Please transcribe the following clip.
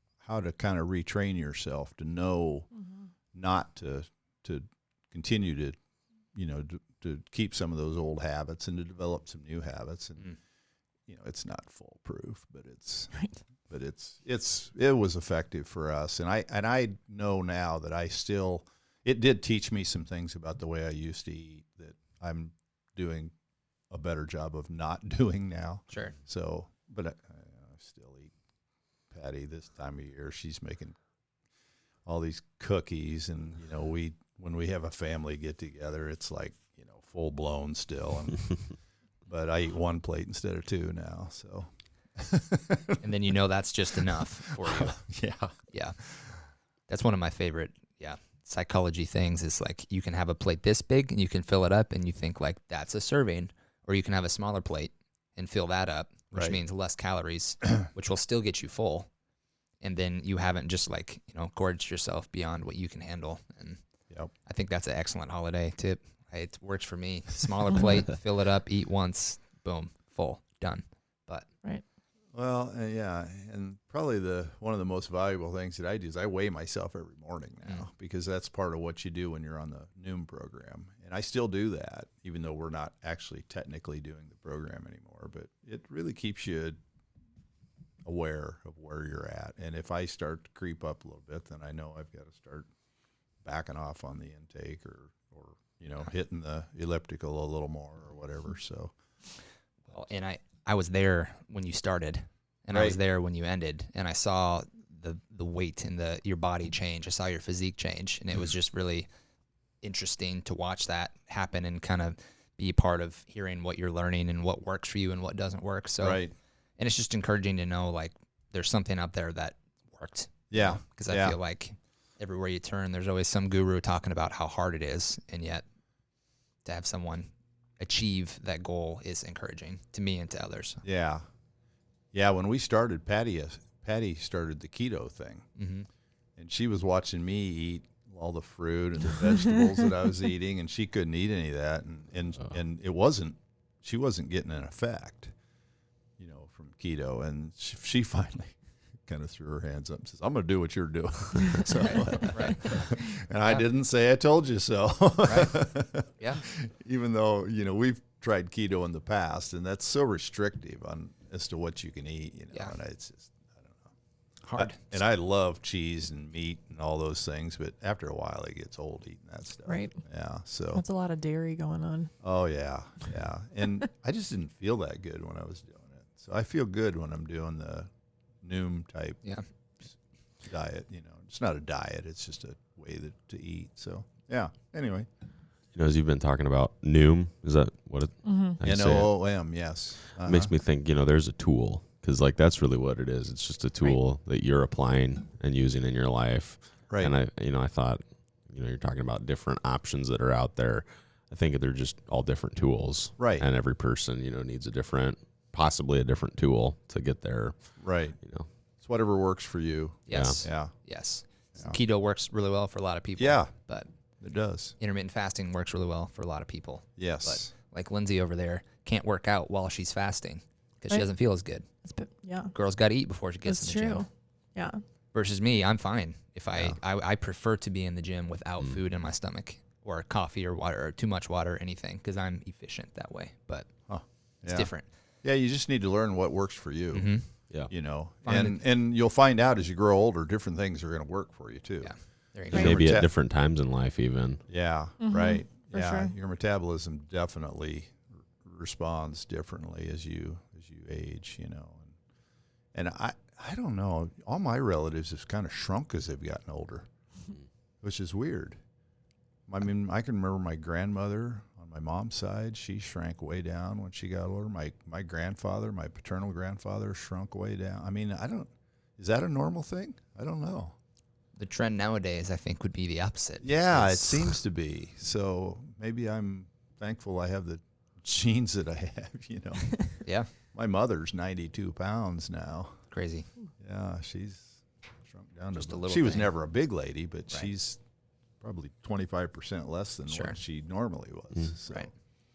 how to kind of retrain yourself to know not to to continue to you know to, to keep some of those old habits and to develop some new habits and Mm. you know it's not foolproof but it's Right. but it's it's it was effective for us and i and i know now that i still it did teach me some things about the way i used to eat that i'm doing a better job of not doing now Sure. so but i, I still eat patty this time of year she's making all these cookies and you know we when we have a family get together it's like you know full blown still and but i eat one plate instead of two now so And then you know that's just enough for you. yeah Yeah. That's one of my favorite, yeah, psychology things is like you can have a plate this big and you can fill it up and you think like that's a serving or you can have a smaller plate and fill that up, which Right. means less calories, which will still get you full. And then you haven't just like, you know, gorged yourself beyond what you can handle. And Yep. I think that's an excellent holiday tip. It works for me. Smaller plate, fill it up, eat once, boom, full, done. But Well, uh, yeah, and probably the one of the most valuable things that I do is I weigh myself every morning now because that's part of what you do when you're on the Noom program, and I still do that even though we're not actually technically doing the program anymore. But it really keeps you aware of where you're at, and if I start to creep up a little bit, then I know I've got to start backing off on the intake or or you know hitting the elliptical a little more or whatever. So Well, Oh, and I, I was there when you started, and I was Right. there when you ended, and I saw the the weight and the your body change. I saw your physique change, and it was just really interesting to watch that happen and kind of be a part of hearing what you're learning and what works for you and what doesn't work. So, right, and it's just encouraging to know like there's something out there that worked yeah, because I Yeah. feel like everywhere you turn, there's always some guru talking about how hard it is, and yet to have someone achieve that goal is encouraging to me and to others. Yeah, yeah. When we started, Patty uh, Patty started the keto thing, hmm and she was watching me eat all the fruit and the vegetables that I was eating, and she couldn't eat any of that, and and Oh. and it wasn't she wasn't getting an effect, you know, from keto, and she, she finally. Kind of threw her hands up and says, "I'm going to do what you're doing," so, right. and I didn't say I told you so. Yeah. even though you know we've tried keto in the past, and that's so restrictive on as to what you can eat. You know, Yeah. and it's just Hard. and I love cheese and meat and all those things, but after a while it gets old eating that stuff. Right. Yeah. So That's a lot of dairy going on. oh yeah, yeah. And I just didn't feel that good when I was doing it. So I feel good when I'm doing the Noom type yeah. diet. You know, it's not a diet; it's just a way that, to eat. So yeah. Anyway, You know, as you've been talking about Noom, is that what it how you N say it? O O M. Yes. Uh-huh. makes me think you know there's a tool because like that's really what it is it's just a tool that you're applying and using in your life Uh-huh. Right. and i you know i thought you know you're talking about different options that are out there i think they're just all different tools Right. and every person you know needs a different possibly a different tool to get there right. you know It's whatever works for you. Yes. Yeah. Yes. Keto works really well for a lot of people. Yeah. But It does. intermittent fasting works really well for a lot of people. Yes. Like Lindsay over there can't work out while she's fasting because she Right. doesn't feel as good. It's been, yeah, Girls got to eat before she gets that's in the true. gym. Yeah, versus me, I'm fine. If I, I, I prefer to be in the gym without Mm. food in my stomach or coffee or water or too much water or anything because I'm efficient that way. But it's yeah. different. Yeah, you just need to learn what works for you. yeah You know, Find and and you'll find out as you grow older, different things are going to work for you too. Yeah. There you And go. Right. maybe Never at ta- different times in life even Yeah, right. Mm-hmm. for yeah, sure. your metabolism definitely r- responds differently as you as you age. You know, and and I I don't know. All my relatives have kind of shrunk as they've gotten older, which is weird. I mean, I can remember my grandmother on my mom's side. She shrank way down when she got older. My my grandfather, my paternal grandfather, shrunk way down. I mean, I don't. Is that a normal thing? I don't know. The trend nowadays, I think, would be the opposite. Yeah, it It's- seems to be. So maybe I'm thankful I have the genes that I have, you know. yeah, My mother's 92 pounds now. crazy. Yeah, she's shrunk down Just to a little She was thing. never a big lady, but Right. she's probably 25% less than Sure. Mm. what she normally was. So, Right.